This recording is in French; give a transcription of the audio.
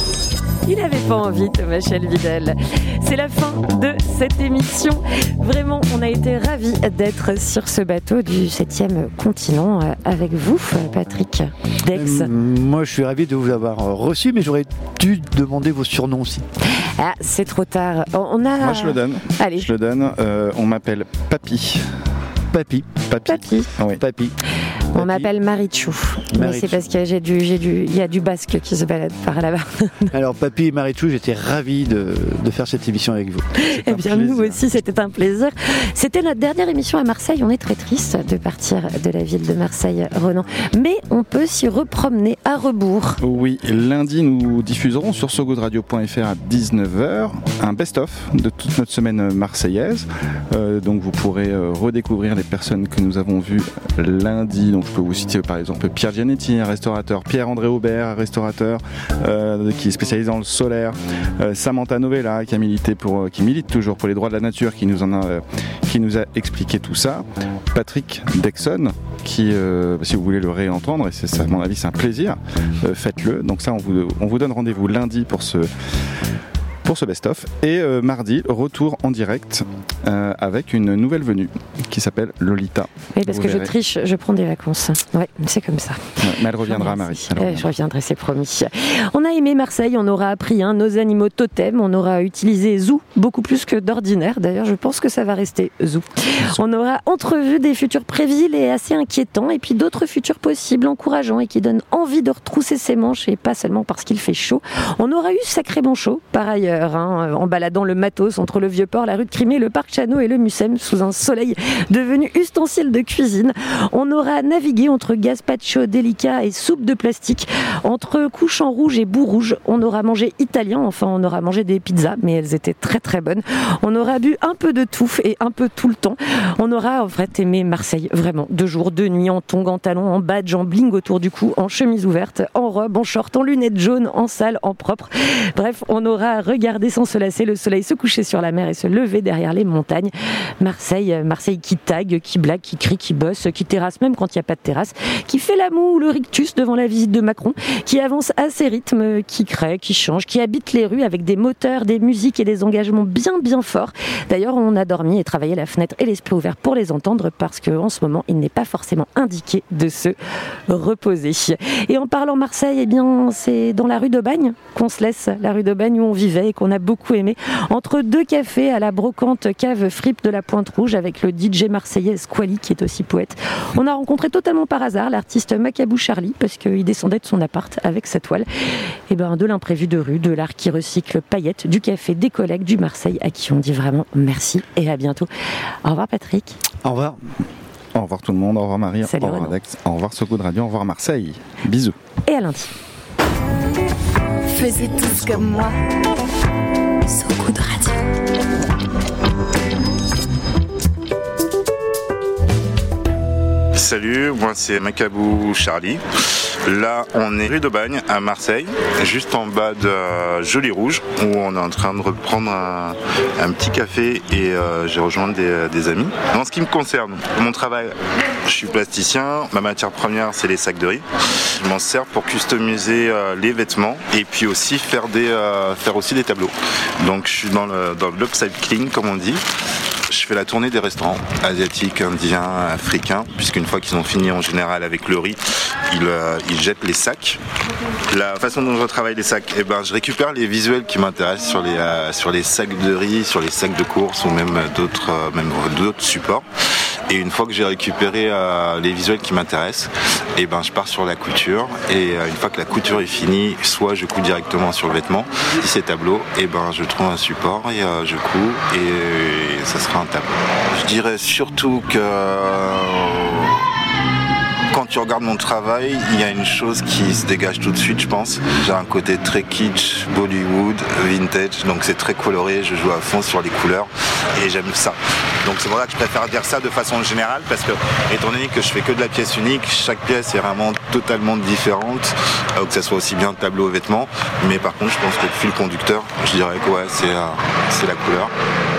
Il n'avait pas envie, Thomas Chelvidel. C'est la fin de cette émission. Vraiment, on a été ravis d'être sur ce bateau du 7e continent euh, avec vous, Patrick Dex. Euh, Moi, je suis ravi de vous avoir euh, reçu, mais j'aurais dû demander vos surnoms aussi. Ah, c'est trop tard. On a. Moi, je le donne. Allez. Je le donne. Euh, on m'appelle Papy. Papy. Papy. Papy. Ah oui. Papy. On m'appelle Marichou. Mais c'est parce que j'ai du, j'ai du, il y a du basque qui se balade par là-bas. Alors, Papy et Marichou, j'étais ravi de, de faire cette émission avec vous. Eh bien, plaisir. nous aussi, c'était un plaisir. C'était notre dernière émission à Marseille. On est très triste de partir de la ville de Marseille, Renan. Mais on peut s'y repromener à rebours. Oui, lundi, nous diffuserons sur sogoodradio.fr à 19h un best-of de toute notre semaine marseillaise. Euh, donc vous pourrez euh, redécouvrir les personnes que nous avons vues lundi. Donc je peux vous citer par exemple Pierre Gianetti, un restaurateur, Pierre-André Aubert, un restaurateur euh, qui est spécialisé dans le solaire, euh, Samantha Novella qui a milité pour, euh, qui milite toujours pour les droits de la nature, qui nous en a, qui nous a expliqué tout ça. Patrick Dexon, qui, si vous voulez le réentendre, et c'est à mon avis, c'est un plaisir, faites-le. Donc ça, on vous donne rendez-vous lundi pour ce pour ce best-of et euh, mardi retour en direct euh, avec une nouvelle venue qui s'appelle Lolita. Oui, parce Vous que je triche, je prends des vacances. Ouais, c'est comme ça. Ouais, mais elle reviendra Marie. elle reviendra. je reviendrai, c'est promis. On a aimé Marseille, on aura appris hein, nos animaux totems, on aura utilisé Zoo beaucoup plus que d'ordinaire. D'ailleurs, je pense que ça va rester Zoo. On aura entrevu des futurs prévisibles et assez inquiétants, et puis d'autres futurs possibles, encourageants et qui donnent envie de retrousser ses manches, et pas seulement parce qu'il fait chaud. On aura eu sacrément chaud, par ailleurs, hein, en baladant le matos entre le Vieux-Port, la rue de Crimée, le parc Chano et le Mucem, sous un soleil devenu ustensile de cuisine. On aura navigué entre gazpacho délicat et soupe de plastique, entre couchant rouge et bout rouge. On aura mangé italien, enfin on aura mangé des pizzas, mais elles étaient très très bonnes. On aura bu un peu de tout et un peu tout le temps. On aura en fait aimé Marseille, vraiment, de jour, de nuit, en tongs, en talons, en badge, en bling autour du cou, en chemise ouverte, en robe, en short, en lunettes jaunes, en salle, en propre. Bref, on aura regardé sans se lasser le soleil se coucher sur la mer et se lever derrière les montagnes. Marseille, euh, Marseille qui tague, qui blague, qui crie, qui bosse, qui terrasse même quand il n'y a pas de terrasse, qui fait la moue ou le rictus devant la visite de Macron, qui avance à ses rythmes, qui crée, qui change, qui habite les rues avec des moteurs, des musiques et des engagements bien bien forts. D'ailleurs, on a dormi et travaillé la fenêtre et l'esprit ouvert pour les entendre parce qu'en ce moment, il n'est pas forcément indiqué de se reposer. Et en parlant Marseille, eh bien, c'est dans la rue d'Aubagne qu'on se laisse, la rue d'Aubagne où on vivait et qu'on a beaucoup aimé, entre deux cafés à la brocante cave fripe de la Pointe Rouge avec le DJ marseillais Squally qui est aussi poète. On a rencontré totalement par hasard l'artiste Macabou Charlie parce qu'il descendait de son appart avec sa toile. Et ben de l'imprévu de rue, de l'art qui recycle paillettes, du café, des collègues du Marseille à qui on dit vraiment merci et à bientôt. Au revoir Patrick. Au revoir. Au revoir tout le monde, au revoir Marie, Salut, au revoir Renaud. Alex, au revoir Soko de Radio, au revoir Marseille. Bisous. Et à lundi. Faisiez tous comme moi. Salut, moi c'est Macabou Charlie. Là, on est rue d'Aubagne à Marseille, juste en bas de euh, Joli Rouge, où on est en train de reprendre un, petit café et euh, j'ai rejoint des, des amis. En ce qui me concerne, mon travail, je suis plasticien, ma matière première c'est les sacs de riz. Je m'en sers pour customiser euh, les vêtements et puis aussi faire, des, euh, faire aussi des tableaux. Donc je suis dans le dans comme on dit. Je fais la tournée des restaurants asiatiques, indiens, africains, puisqu'une fois qu'ils ont fini en général avec le riz, ils, euh, ils jettent les sacs. La façon dont je travaille les sacs, eh ben, je récupère les visuels qui m'intéressent sur les, sur les sacs de riz, sur les sacs de course ou même d'autres supports. Et une fois que j'ai récupéré euh, les visuels qui m'intéressent, et ben je pars sur la couture. Et euh, une fois que la couture est finie, soit je couds directement sur le vêtement. Si c'est tableau, et ben je trouve un support et euh, je couds et ça sera un tableau. Je dirais surtout que tu regardes mon travail, il y a une chose qui se dégage tout de suite, je pense. J'ai un côté très kitsch, Bollywood, vintage, donc c'est très coloré, je joue à fond sur les couleurs et j'aime ça. Donc c'est pour ça que je préfère dire ça de façon générale parce que, étant donné que je fais que de la pièce unique, chaque pièce est vraiment totalement différente, euh, que ce soit aussi bien tableau ou vêtements. Mais par contre, je pense que le fil conducteur, je dirais que euh, c'est la couleur